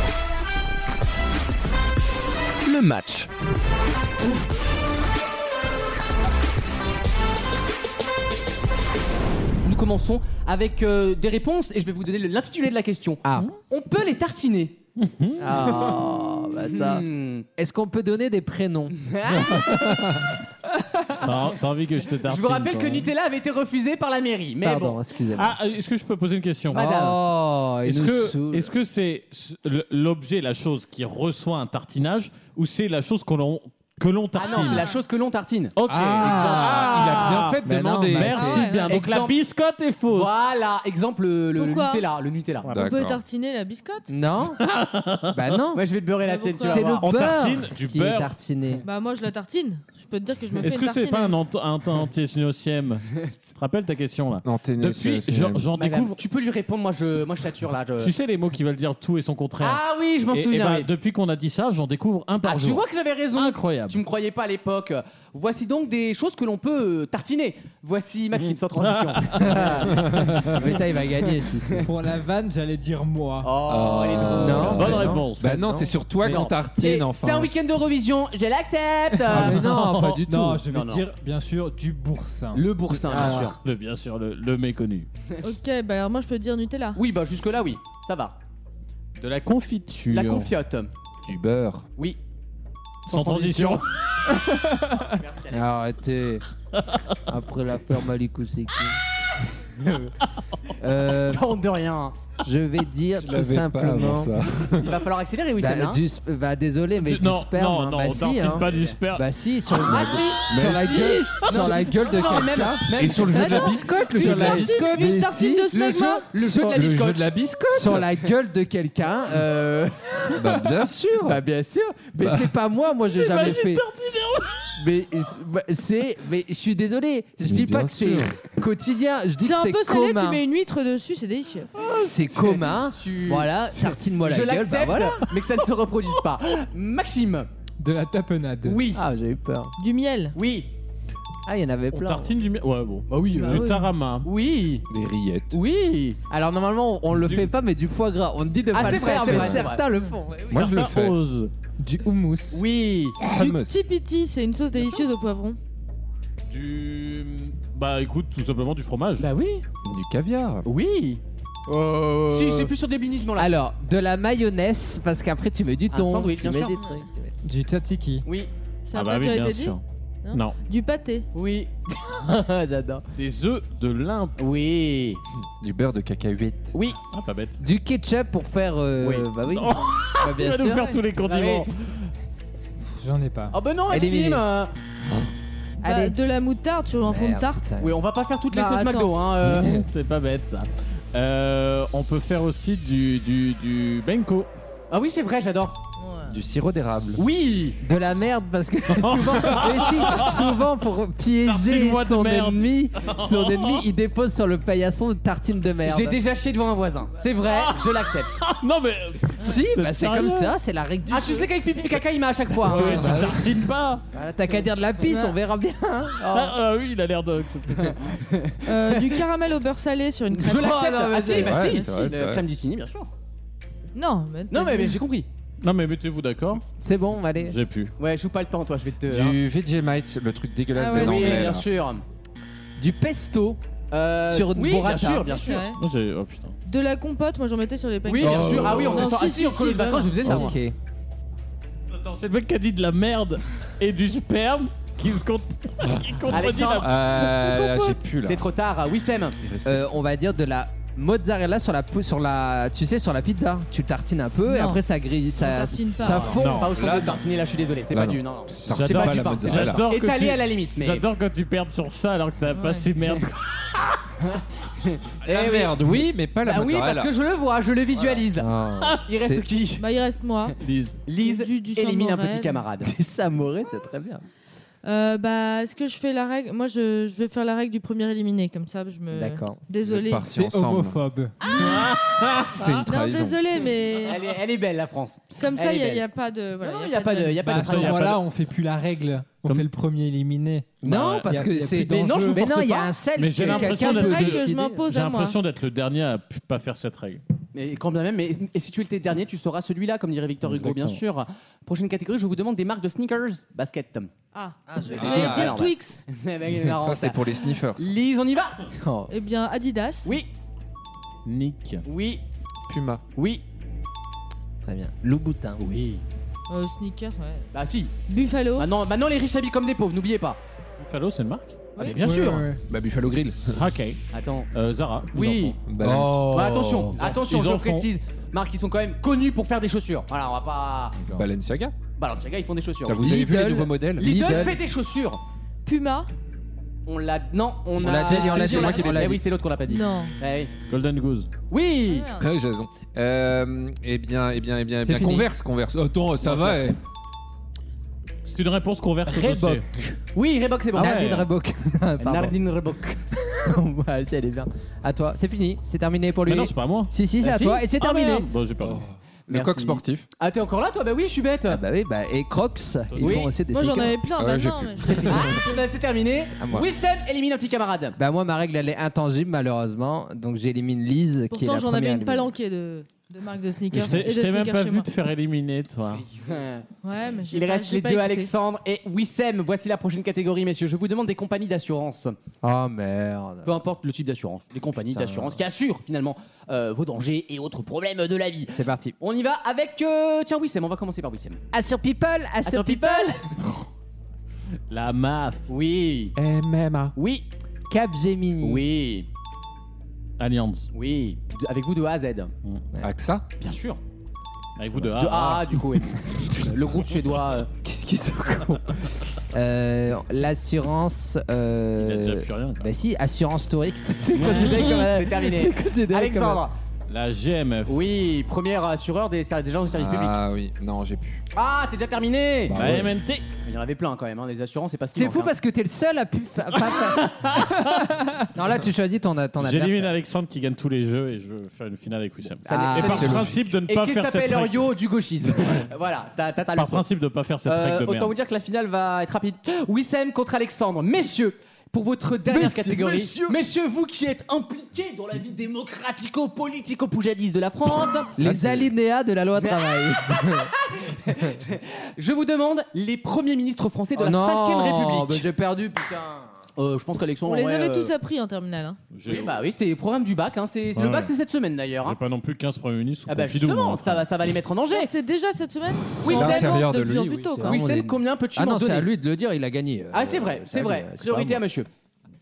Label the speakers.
Speaker 1: le match.
Speaker 2: Nous commençons avec euh, des réponses et je vais vous donner le- l'intitulé de la question.
Speaker 3: Ah.
Speaker 2: On peut les tartiner.
Speaker 3: Ah, bah ça.
Speaker 2: Hmm.
Speaker 3: Est-ce qu'on peut donner des prénoms
Speaker 4: T'as t'as envie que je te tartine.
Speaker 2: Je vous rappelle
Speaker 4: toi,
Speaker 2: que
Speaker 4: hein.
Speaker 2: Nutella avait été refusée par la mairie. Mais
Speaker 3: Pardon,
Speaker 2: bon.
Speaker 3: excusez-moi.
Speaker 4: Ah, est-ce que je peux poser une question
Speaker 2: Madame.
Speaker 3: Oh, il
Speaker 4: Est-ce
Speaker 3: nous
Speaker 4: que
Speaker 3: saoule.
Speaker 4: est-ce que c'est ce- le- l'objet, la chose qui reçoit un tartinage ou c'est la chose qu'on l'on- que l'on
Speaker 2: Ah
Speaker 4: tartine
Speaker 2: non, c'est la chose que l'on tartine.
Speaker 4: Ok.
Speaker 5: Ah, il a bien fait de
Speaker 3: Mais non,
Speaker 5: demander.
Speaker 3: bah,
Speaker 4: Merci
Speaker 6: Ah ouais,
Speaker 4: bien.
Speaker 2: ouais.
Speaker 4: Donc la
Speaker 2: Exemple.
Speaker 4: biscotte est
Speaker 3: Oh.
Speaker 4: fausse.
Speaker 2: Voilà, exemple le, le
Speaker 6: Pourquoi
Speaker 2: Nutella, le Nutella.
Speaker 6: On peut
Speaker 5: D'accord.
Speaker 6: tartiner la biscotte
Speaker 3: Non Bah non
Speaker 2: Moi je vais te beurrer la
Speaker 6: Mais
Speaker 2: tienne, tu
Speaker 6: pourquoi
Speaker 2: vas
Speaker 3: C'est le
Speaker 2: voir.
Speaker 4: On
Speaker 3: beurre
Speaker 4: tartine du
Speaker 3: qui
Speaker 4: beurre.
Speaker 3: est tartiné.
Speaker 6: Bah moi je la tartine. Je peux te dire que je me fais
Speaker 4: Est-ce
Speaker 6: une
Speaker 4: que c'est
Speaker 6: tartine.
Speaker 4: pas un, ant- un antisémitisme Tu te rappelles ta question là
Speaker 5: Non, t'es né
Speaker 4: Depuis,
Speaker 5: sur le
Speaker 4: j'en
Speaker 5: film.
Speaker 4: j'en
Speaker 2: Madame,
Speaker 4: découvre.
Speaker 2: Tu peux lui répondre, moi je, moi je sature là. je-
Speaker 4: Tu sais les mots qui veulent dire tout et son contraire.
Speaker 2: Ah oui, je m'en
Speaker 4: Et- et
Speaker 2: souviens.
Speaker 4: ben,
Speaker 2: oui.
Speaker 4: Depuis qu'on a dit ça, j'en découvre un par
Speaker 2: Ah,
Speaker 4: jour.
Speaker 2: tu vois que j'avais raison.
Speaker 4: Incroyable.
Speaker 2: Tu me croyais pas à l'époque. Voici donc des choses que l'on peut euh, tartiner. Voici Maxime sans transition.
Speaker 3: Veta, il va gagner si c'est.
Speaker 7: Pour la vanne, j'allais dire moi.
Speaker 2: Oh, elle est drôle.
Speaker 3: Non,
Speaker 4: Bonne
Speaker 3: mais non.
Speaker 4: réponse.
Speaker 5: Bah non, c'est sur toi
Speaker 2: Mais
Speaker 5: qu'on
Speaker 2: non.
Speaker 5: tartine,
Speaker 2: Et
Speaker 5: enfin.
Speaker 2: C'est un week-end de revision, je l'accepte.
Speaker 3: Ah, mais non, pas du tout.
Speaker 7: Non, je vais
Speaker 2: Non, non.
Speaker 7: dire, bien sûr, du boursin.
Speaker 2: Le boursin, bien sûr.
Speaker 4: Le- bien sûr, le, le méconnu.
Speaker 6: Ok, bah alors moi je peux te dire Nutella.
Speaker 2: Oui, bah jusque-là, oui, ça va.
Speaker 4: De la confiture.
Speaker 2: La confiote.
Speaker 5: Du beurre.
Speaker 2: Oui.
Speaker 4: Sans transition.
Speaker 2: Merci, Alex.
Speaker 3: Arrêtez. Après l'affaire Malikou Seki. Euh,
Speaker 2: Tente de rien. hein.
Speaker 3: je vais dire tout
Speaker 5: l'avais pas avant
Speaker 3: simplement.
Speaker 5: ça.
Speaker 2: Il va falloir accélérer, oui,
Speaker 3: Bah,
Speaker 2: celle-là. hein.
Speaker 3: du sp- bah, désolé, mais du
Speaker 4: non,
Speaker 3: sperme.
Speaker 4: non,
Speaker 3: hein.
Speaker 4: non,
Speaker 3: bah,
Speaker 4: on
Speaker 3: si,
Speaker 4: tartine
Speaker 3: hein.
Speaker 4: pas du sperme.
Speaker 3: Bah si, sur,
Speaker 2: Ah si
Speaker 3: sur
Speaker 2: Mais
Speaker 3: la
Speaker 2: si.
Speaker 3: gueule, sur la gueule de
Speaker 2: Non,
Speaker 3: quelqu'un.
Speaker 2: même, même-
Speaker 5: Et sur le jeu
Speaker 6: Bah
Speaker 5: de la
Speaker 6: non,
Speaker 5: biscotte, le
Speaker 6: c'est
Speaker 5: jeu de la
Speaker 6: une
Speaker 5: biscotte.
Speaker 6: tartine, une tartine de ce
Speaker 2: le jeu,
Speaker 6: mec-là.
Speaker 2: le jeu de la
Speaker 5: Le jeu
Speaker 2: biscotte.
Speaker 5: de la biscotte
Speaker 3: Sur la gueule de quelqu'un. euh,
Speaker 5: Bah bien sûr
Speaker 3: Bah bien sûr, mais c'est pas moi, moi j'ai jamais fait. Mais bah, c'est, mais je suis désolé, je dis
Speaker 5: bien
Speaker 3: pas que c'est quotidien, je dis
Speaker 6: C'est
Speaker 3: que
Speaker 6: un
Speaker 3: c'est
Speaker 6: peu salé, tu
Speaker 3: commun.
Speaker 6: mets une huître dessus, c'est délicieux.
Speaker 3: C'est commun. Voilà, tartine-moi la
Speaker 2: je
Speaker 3: gueule,
Speaker 2: l'accepte,
Speaker 3: bah voilà.
Speaker 2: mais que ça ne se reproduise pas. Maxime,
Speaker 7: De la tapenade.
Speaker 2: oui,
Speaker 3: Ah j'ai eu peur.
Speaker 6: Du miel.
Speaker 2: oui,
Speaker 3: Ah il y en avait
Speaker 4: On
Speaker 3: plein.
Speaker 4: tartine du. mi- Ouais, bon. euh,
Speaker 2: bah oui,
Speaker 6: Bah
Speaker 4: du
Speaker 6: oui.
Speaker 4: tarama. hein.
Speaker 2: oui,
Speaker 5: Des rillettes.
Speaker 2: oui.
Speaker 3: Alors normalement on le
Speaker 4: Du-
Speaker 3: fait pas, mais du foie gras, on dit de
Speaker 2: Ah,
Speaker 3: pas le
Speaker 2: c'est vrai,
Speaker 3: faire,
Speaker 2: c'est
Speaker 3: mais
Speaker 2: vrai, c'est
Speaker 3: certains le font.
Speaker 5: Moi je le
Speaker 4: Certains
Speaker 5: fais.
Speaker 4: osent.
Speaker 7: Du houmous.
Speaker 2: Oui,
Speaker 5: Hummus.
Speaker 6: Tipiti, c'est une sauce délicieuse au poivron.
Speaker 4: Du. Bah écoute, tout simplement du fromage. Ah
Speaker 2: bah oui,
Speaker 5: Du caviar.
Speaker 2: oui. Si, c'est plus sur des bénissements là.
Speaker 3: Euh, Alors de la mayonnaise parce qu'après tu mets du
Speaker 2: Un
Speaker 3: thon,
Speaker 2: sandwich, bien
Speaker 3: tu mets
Speaker 2: sûr.
Speaker 3: des trucs. tu mets-
Speaker 7: Du tzatziki.
Speaker 2: oui,
Speaker 6: Ça
Speaker 4: Ah bah
Speaker 6: a pas déjà été dit Non.
Speaker 4: Non.
Speaker 6: Du pâté.
Speaker 2: oui,
Speaker 3: J'adore.
Speaker 4: Des œufs de limpe.
Speaker 2: oui,
Speaker 5: Du beurre de cacahuète.
Speaker 2: oui.
Speaker 4: Ah, pas bête.
Speaker 3: Du ketchup pour faire. euh,
Speaker 2: Oui.
Speaker 3: Bah oui.
Speaker 4: Non.
Speaker 3: Bah,
Speaker 4: Il
Speaker 3: bien
Speaker 4: va nous
Speaker 3: sûr.
Speaker 4: faire tous les condiments.
Speaker 7: Pff, J'en ai pas.
Speaker 3: Ah.
Speaker 2: Oh bah non,
Speaker 3: Éliminé.
Speaker 2: Maxime. euh,
Speaker 6: Bah,
Speaker 3: Allez.
Speaker 6: de la moutarde, tu en fond de
Speaker 3: Merde,
Speaker 6: tarte.
Speaker 3: putain.
Speaker 2: Oui, on va pas faire toutes les
Speaker 6: Bah,
Speaker 2: sauces
Speaker 6: attends.
Speaker 2: McDo, hein. euh.
Speaker 4: C'est pas bête ça. Euh, on peut faire aussi du, du, du benko.
Speaker 2: Ah oui, c'est vrai, j'adore.
Speaker 5: Du sirop d'érable.
Speaker 2: Oui,
Speaker 3: De la merde parce que souvent, mais si, souvent pour piéger
Speaker 4: Tartine-moi de
Speaker 3: son
Speaker 4: merde.
Speaker 3: ennemi, son ennemi, il dépose sur le paillasson une tartine de merde.
Speaker 2: j'ai déjà Ah. chié devant un voisin. C'est vrai, je l'accepte.
Speaker 4: Non mais. euh,
Speaker 3: Si, bah c'est
Speaker 4: sérieux
Speaker 3: comme ça, c'est la règle du
Speaker 2: Ah, tu
Speaker 3: jeu.
Speaker 2: sais qu'avec pipi caca, il m'a à chaque fois. hein.
Speaker 3: Ah,
Speaker 4: Ouais,
Speaker 3: bah
Speaker 4: tu tartines pas
Speaker 3: Voilà, T'as qu'à dire de la pisse, on verra bien.
Speaker 4: ah, ah oui, il a l'air de.
Speaker 6: Euh, du caramel au beurre salé sur une crème.
Speaker 2: Je l'accepte.
Speaker 3: Oh, non, mais
Speaker 2: Ah si,
Speaker 3: c'est-
Speaker 2: bah
Speaker 5: Ouais,
Speaker 2: si,
Speaker 5: c'est vrai, c'est
Speaker 2: euh,
Speaker 5: vrai.
Speaker 2: crème d'isigny, bien sûr.
Speaker 6: Non, mais.
Speaker 2: Non, mais, mais j'ai compris.
Speaker 4: Non mais mettez-vous d'accord.
Speaker 3: C'est bon, allez.
Speaker 4: J'ai pu.
Speaker 2: Ouais, je joue pas le temps, toi, je vais te. hein.
Speaker 5: Du Vegemite, le truc dégueulasse
Speaker 6: Ah ouais,
Speaker 5: des
Speaker 2: Oui,
Speaker 5: Anglais.
Speaker 2: bien
Speaker 5: là.
Speaker 2: sûr.
Speaker 3: Du pesto.
Speaker 2: Euh,
Speaker 3: Sur une
Speaker 2: oui,
Speaker 3: burrata.
Speaker 2: bien sûr, bien
Speaker 6: C'est
Speaker 2: sûr.
Speaker 6: vrai.
Speaker 4: Moi, j'ai- Oh putain.
Speaker 6: De la compote, moi j'en mettais sur les pancakes.
Speaker 2: Oui, bien sûr. Ah oui, on
Speaker 6: Non,
Speaker 2: s'est sorti.
Speaker 6: si,
Speaker 2: Ah si,
Speaker 6: si,
Speaker 2: en
Speaker 6: si,
Speaker 2: colonie de vacances, je faisais ça. moi.
Speaker 3: Oh. Ok.
Speaker 4: Attends, c'est le mec qui a dit de la merde et du sperme qui se compte. qui contredit
Speaker 2: Alexandre.
Speaker 4: la.
Speaker 5: Euh, là, j'ai plus là.
Speaker 2: C'est trop tard. Ah, Oui, Sam.
Speaker 5: Il reste-
Speaker 3: Euh, on va dire de la mozzarella sur la pou- sur la tu sais sur la pizza. Tu tartines un peu et
Speaker 6: Non.
Speaker 3: après ça grille, ça
Speaker 6: tartine pas.
Speaker 3: ça fond.
Speaker 4: Non.
Speaker 2: Pas au sens
Speaker 5: là,
Speaker 2: de tartiner, là, je suis désolé. C'est
Speaker 5: Là,
Speaker 2: pas
Speaker 5: non.
Speaker 2: du. Non, non.
Speaker 5: Tartine
Speaker 4: j'adore
Speaker 5: pas
Speaker 2: la
Speaker 5: la mozzarella.
Speaker 4: J'adore que
Speaker 2: Étalé
Speaker 4: tu-
Speaker 2: à la limite, mais.
Speaker 4: J'adore quand tu perds sur ça alors que t'as
Speaker 6: Ouais.
Speaker 4: passé merde.
Speaker 5: La
Speaker 2: Eh oui.
Speaker 5: Ah merde, oui, mais pas la
Speaker 2: Ah oui,
Speaker 5: mozzarella.
Speaker 2: parce que je le vois, je le visualise.
Speaker 3: Ah.
Speaker 2: Il
Speaker 3: C'est-
Speaker 2: reste qui
Speaker 6: Bah, il reste moi.
Speaker 4: Lise.
Speaker 2: Lise
Speaker 6: Du- du
Speaker 2: élimine un
Speaker 6: Saint-Morel.
Speaker 2: petit camarade.
Speaker 3: Du samouré, c'est très bien.
Speaker 6: Euh, bah, est-ce que je fais la règle Moi, je, je vais faire la règle du premier éliminé, comme ça, je me.
Speaker 3: D'accord.
Speaker 6: Désolé.
Speaker 5: Vous êtes partis
Speaker 7: C'est
Speaker 5: ensemble. Ah.
Speaker 7: homophobe.
Speaker 5: C'est une
Speaker 6: Non,
Speaker 5: trahison.
Speaker 6: désolé, mais
Speaker 2: Elle est, elle est belle, la France.
Speaker 6: comme ça,
Speaker 2: Elle est
Speaker 6: il
Speaker 2: belle.
Speaker 6: n'y a, pas de. voilà,
Speaker 2: non,
Speaker 6: y
Speaker 2: il n'y a pas de. il Y a pas
Speaker 3: Ah,
Speaker 7: Bah,
Speaker 2: de
Speaker 7: à ce
Speaker 2: trahison.
Speaker 7: moment-là, on fait plus la règle. On
Speaker 4: Comme-
Speaker 7: fait le premier éliminé.
Speaker 3: Non, parce
Speaker 7: y a-
Speaker 3: que
Speaker 7: y a
Speaker 3: c'est.
Speaker 7: plus
Speaker 3: Mais non,
Speaker 7: d'enjeu.
Speaker 3: je mais
Speaker 2: force
Speaker 3: non, il y a
Speaker 2: pas.
Speaker 3: un sel.
Speaker 4: Mais
Speaker 3: que
Speaker 4: j'ai l'impression
Speaker 3: quelqu'un
Speaker 6: de-
Speaker 3: peut
Speaker 6: de-
Speaker 3: décider.
Speaker 6: je m'en- Pose
Speaker 4: J'ai
Speaker 6: à moi.
Speaker 4: l'impression d'être le dernier à pu- pas faire cette règle.
Speaker 2: Mais quand bien même, mais, et si tu es le dernier, tu seras celui-là, comme dirait Victor Hugo, bien sûr. Prochaine catégorie, je vous demande des marques de sneakers basket. Eh ben,
Speaker 6: Ah,
Speaker 2: je
Speaker 6: j'allais dire Twix.
Speaker 5: Ça, c'est pour les sniffers.
Speaker 2: Lise, on y va
Speaker 3: Oh,
Speaker 6: Eh bien, Adidas.
Speaker 2: Oui,
Speaker 4: Nick.
Speaker 2: oui,
Speaker 5: Puma.
Speaker 2: oui.
Speaker 3: très bien. Louboutin.
Speaker 2: Oui.
Speaker 6: Euh, sneakers, ouais.
Speaker 2: Bah si.
Speaker 6: Buffalo.
Speaker 2: Maintenant, maintenant les riches s'habillent comme des pauvres, n'oubliez pas.
Speaker 4: Buffalo, c'est une marque
Speaker 2: Ah, mais
Speaker 6: Oui.
Speaker 2: bien sûr.
Speaker 5: Bah, Buffalo Grill.
Speaker 4: Ok.
Speaker 2: Attends.
Speaker 4: Euh, Zara. ils en
Speaker 2: Oui.
Speaker 4: font.
Speaker 5: Bah,
Speaker 2: Bah, attention, attention,
Speaker 4: ils
Speaker 2: je
Speaker 4: en font.
Speaker 2: précise. Marques qui sont quand même connues pour faire des chaussures. Voilà, on va pas.
Speaker 5: Balenciaga.
Speaker 2: Bah alors, ces gars, ils font des chaussures.
Speaker 5: T'as- Vous avez vu les nouveaux modèles
Speaker 2: Lidl, fait des chaussures.
Speaker 6: Puma.
Speaker 2: On l'a. Non, on,
Speaker 3: On
Speaker 2: a.
Speaker 3: l'a dit, on l'a
Speaker 2: c'est-
Speaker 3: dit,
Speaker 2: c'est
Speaker 3: c'est moi qui
Speaker 2: dit.
Speaker 3: l'ai
Speaker 2: Eh
Speaker 3: dit.
Speaker 2: oui, c'est l'autre qu'on l'a pas dit.
Speaker 6: Non.
Speaker 2: Eh oui.
Speaker 4: Golden Goose.
Speaker 2: Oui.
Speaker 6: Ah, merde.
Speaker 5: Ouais, Jason. Euh, eh bien, eh bien, eh bien, eh
Speaker 3: C'est
Speaker 5: bien.
Speaker 3: fini.
Speaker 5: Converse, converse. Attends, ça
Speaker 2: Moi,
Speaker 5: va.
Speaker 2: je
Speaker 5: eh.
Speaker 2: l'accepte.
Speaker 4: C'est une réponse qu'on verse au
Speaker 3: Reebok.
Speaker 4: dossier.
Speaker 2: Oui, Reebok, c'est bon.
Speaker 4: Ah ouais.
Speaker 3: Nadine Reboc. Pardon.
Speaker 2: Nardine Reebok.
Speaker 3: Ouais, si, elle est bien. À toi. C'est fini. C'est terminé pour lui.
Speaker 4: Mais non, c'est pas à moi.
Speaker 3: Si, si, c'est
Speaker 2: Bah,
Speaker 3: à
Speaker 2: si.
Speaker 3: toi. Et c'est
Speaker 4: Ah,
Speaker 3: terminé.
Speaker 4: merde. Bon, j'ai perdu.
Speaker 5: Le
Speaker 2: Merci.
Speaker 5: coq sportif.
Speaker 2: Ah, t'es encore là, toi Bah oui, je suis bête.
Speaker 3: Ah bah oui, bah, et Crocs, ils
Speaker 2: Oui.
Speaker 3: font aussi des
Speaker 6: Moi, j'en
Speaker 3: sneakers.
Speaker 6: avais plein
Speaker 5: Ah, j'ai
Speaker 6: maintenant.
Speaker 5: plus.
Speaker 6: mais-
Speaker 2: Ah, bah, c'est terminé.
Speaker 3: À moi.
Speaker 2: Wissem élimine un petit camarade.
Speaker 3: Bah moi, ma règle, elle est intangible, malheureusement. Donc j'élimine Lise, qui est la
Speaker 6: Pourtant,
Speaker 3: première
Speaker 6: j'en avais une
Speaker 3: éliminée.
Speaker 6: palanquée de, de marques de
Speaker 4: Mais
Speaker 6: sneakers.
Speaker 4: Je t'ai
Speaker 6: et de
Speaker 4: je t'ai même
Speaker 6: sneakers
Speaker 4: pas
Speaker 6: chez
Speaker 4: vu
Speaker 6: moi.
Speaker 4: te faire éliminer, toi.
Speaker 6: Ouais, mais j'ai
Speaker 2: Il
Speaker 6: pas-
Speaker 2: reste
Speaker 6: j'ai
Speaker 2: les
Speaker 6: pas
Speaker 2: deux
Speaker 6: écouté.
Speaker 2: Alexandre et Wissem. Voici la prochaine catégorie, messieurs. Je vous demande des compagnies d'assurance.
Speaker 3: Oh merde.
Speaker 2: Peu importe le type d'assurance. Les compagnies
Speaker 3: Putain.
Speaker 2: d'assurance qui assurent finalement euh, vos dangers et autres problèmes de la vie.
Speaker 3: C'est parti.
Speaker 2: On y va avec. euh, tiens, Wissem, on va commencer par Wissem.
Speaker 6: Ah,
Speaker 3: Assure Ah, People, Assure
Speaker 2: Assure
Speaker 3: People.
Speaker 2: People
Speaker 4: La MAF.
Speaker 2: Oui.
Speaker 5: MMA.
Speaker 2: Oui.
Speaker 3: Capgemini.
Speaker 2: Oui.
Speaker 4: Alliance.
Speaker 2: Oui. De- avec vous de A à Z.
Speaker 5: AXA.
Speaker 2: Bien sûr.
Speaker 4: Avec vous Ah, de A.
Speaker 2: De A à A, du coup, oui. Le groupe suédois. euh,
Speaker 3: Qu'est-ce qu'ils sont cons Euh, L'assurance...
Speaker 4: Il y a déjà
Speaker 3: Euh...
Speaker 4: plus rien. quoi.
Speaker 3: Bah si, Assurance Tourix.
Speaker 2: considéré comme- C'est terminé.
Speaker 3: considéré
Speaker 2: Alexandre.
Speaker 4: La GMF.
Speaker 2: Oui, premier assureur des, ser- des gens du service public.
Speaker 5: Ah oui. Non, j'ai plus.
Speaker 2: Ah, c'est déjà terminé
Speaker 4: La MNT.
Speaker 2: Il y en avait plein quand même, hein, les assurances, c'est pas ce qui
Speaker 3: C'est
Speaker 2: manque,
Speaker 3: fou
Speaker 2: hein.
Speaker 3: parce que t'es le seul à pu... fa- pas faire- non, là, tu choisis ton, ton
Speaker 4: J'élimine
Speaker 3: adversaire.
Speaker 4: Alexandre qui gagne tous les jeux et je veux faire une finale avec Wissem.
Speaker 2: Ça
Speaker 3: Ah,
Speaker 2: n'est-
Speaker 4: et
Speaker 2: ça
Speaker 4: par
Speaker 2: n'est-
Speaker 4: principe de ne
Speaker 2: Et
Speaker 4: pas
Speaker 2: qui
Speaker 4: faire cette
Speaker 2: s'appelle
Speaker 4: règle.
Speaker 2: Orio du gauchisme. voilà, t'as t'as- t'as le
Speaker 4: Par
Speaker 2: son.
Speaker 4: principe de ne pas faire cette
Speaker 2: Euh,
Speaker 4: règle de
Speaker 2: autant vous
Speaker 4: merde.
Speaker 2: dire que la finale va être rapide. Wissem contre Alexandre. Messieurs, pour votre dernière
Speaker 3: Messieurs,
Speaker 2: catégorie.
Speaker 3: messieurs.
Speaker 2: vous qui êtes impliqués dans la vie démocratico-politico-poujadiste de la France,
Speaker 3: Les alinéas de la loi travail.
Speaker 2: je vous demande les premiers ministres français de la 5ème République.
Speaker 3: bah, j'ai perdu, putain.
Speaker 2: Euh, je pense qu'Alexandre.
Speaker 6: On les
Speaker 2: ouais,
Speaker 6: avait
Speaker 2: euh,
Speaker 6: tous appris en terminale. hein.
Speaker 4: J'ai
Speaker 2: Oui, bah oui, c'est le programme du bac. hein, c'est- c'est- Le
Speaker 4: Ouais.
Speaker 2: bac, c'est cette semaine d'ailleurs. hein.
Speaker 4: j'ai pas non plus 15 premiers ministres.
Speaker 2: Ah bah justement, ça va, ça va les mettre en danger.
Speaker 6: Ah, C'est déjà cette semaine
Speaker 2: Oui,
Speaker 6: On
Speaker 2: c'est à
Speaker 6: avance
Speaker 5: l'intérieur de
Speaker 6: de plus
Speaker 5: lui,
Speaker 6: en
Speaker 5: oui,
Speaker 6: plus tôt,
Speaker 5: c'est
Speaker 6: quoi.
Speaker 2: Oui,
Speaker 3: on
Speaker 2: Wissem,
Speaker 3: est-
Speaker 2: combien peux-tu
Speaker 3: Ah
Speaker 2: m'en
Speaker 3: non, c'est
Speaker 2: donner
Speaker 3: à lui de le dire, il a gagné. Euh,
Speaker 2: Ah, c'est vrai, c'est vrai. Priorité à monsieur.